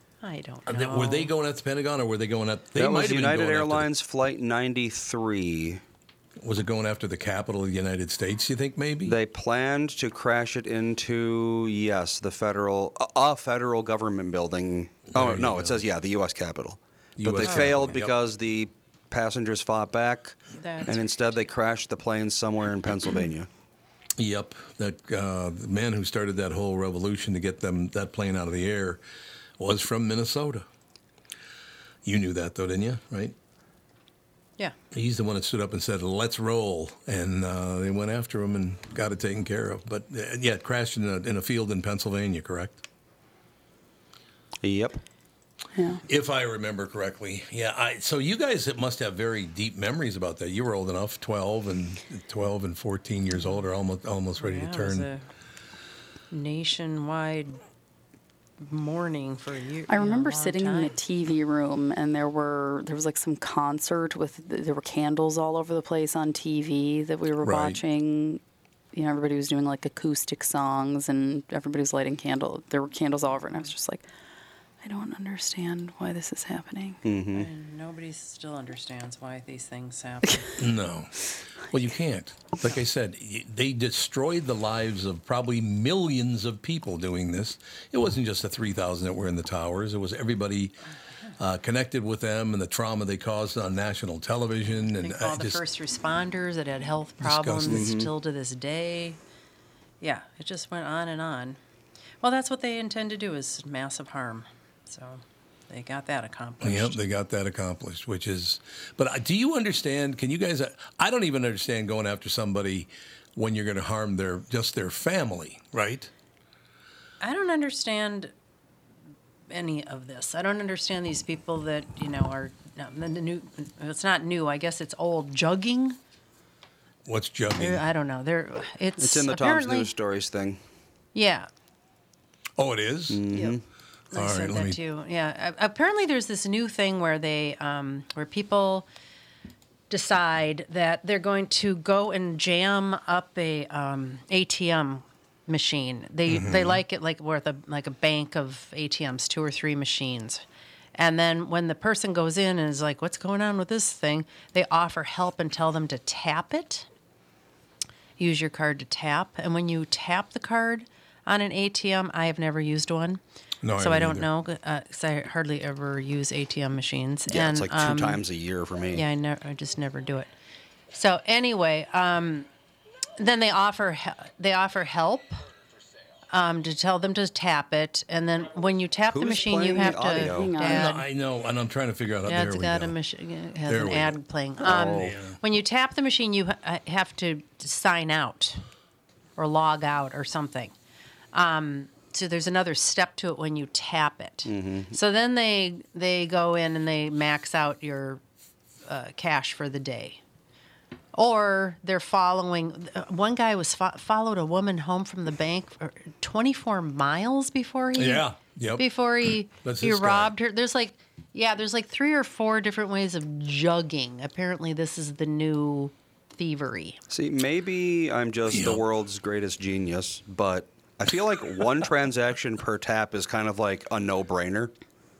I don't know. they- Were they going at the Pentagon, or were they going at? They that might was have United going after the- Airlines Flight 93. was it going after the capital of the United States? You think maybe? They planned to crash it into yes, the federal a- a federal government building. Oh There you no, go. it says yeah, the U.S. Capitol. But they US failed Capitol, yep. because the passengers fought back, That's and instead they crashed the plane somewhere in Pennsylvania. Yep, that uh, the man who started that whole revolution to get them that plane out of the air was from Minnesota. You knew that though, didn't you? Right? Yeah. He's the one that stood up and said, "Let's roll," and uh, they went after him and got it taken care of. But uh, yeah, it crashed in a, in a field in Pennsylvania, correct? Yep. Yeah. If I remember correctly, yeah. I, so you guys must have very deep memories about that. You were old enough, twelve and twelve and fourteen years old, or almost almost ready Yeah, to it was turn. a nationwide mourning for a year. I you know, a remember long sitting in the. TV room and there were there was like some concert with there were candles all over the place on TV that we were Right. watching. You know, everybody was doing like acoustic songs and everybody was lighting candle. There were candles all over, and I was just like, I don't understand why this is happening. And nobody still understands why these things happen. No. Well, you can't. Like I said, they destroyed the lives of probably millions of people doing this. It wasn't just the 3,000 that were in the towers, it was everybody uh, connected with them and the trauma they caused on national television. And think uh, all the first responders that had health problems Mhm. still to this day. Yeah, it just went on and on. Well, that's what they intend to do is massive harm. So they got that accomplished. Yep, they got that accomplished, which is. But uh, do you understand? Can you guys? uh, I don't even understand going after somebody when you're going to harm their just their family, right? I don't understand any of this. I don't understand these people that you know are the new. It's not new. I guess it's old. Jugging. What's jugging? I don't know. They're it's It's in the Tom's apparently- News Stories thing. Yeah. Oh, it is? Yep. I All right, said let that me- too. Yeah. Apparently, there's this new thing where they, um, where people decide that they're going to go and jam up a um, ATM machine. They Mm-hmm. they like it like worth a like a bank of ATMs, two or three machines. And then when the person goes in and is like, "What's going on with this thing?" They offer help and tell them to tap it. Use your card to tap, and when you tap the card on an ATM, I have never used one. No, so I haven't don't know because I hardly ever use ATM machines. Yeah, and, it's like two um, times a year for me. Yeah, I never, I just never do it. So anyway, um, then they offer he- they offer help um, to tell them to tap it, and then when you tap the machine, you playing the have to. audio? Hang on. Dad, No, I know, and I'm trying to figure out. Dad's there we got go. a machine. Has There an we ad go. Oh. playing. Um, When you tap the machine, you ha- have to sign out or log out or something. Um, so there's another step to it when you tap it. Mm-hmm. So then they they go in and they max out your uh, cash for the day. Or they're following. uh, One guy was fo- followed a woman home from the bank for 24 miles before he Yeah. Yep. before he he this guy. robbed her. There's like yeah, there's like three or four different ways of jugging. Apparently, this is the new thievery. See, maybe I'm just Yeah. the world's greatest genius, but I feel like one transaction per tap is kind of like a no-brainer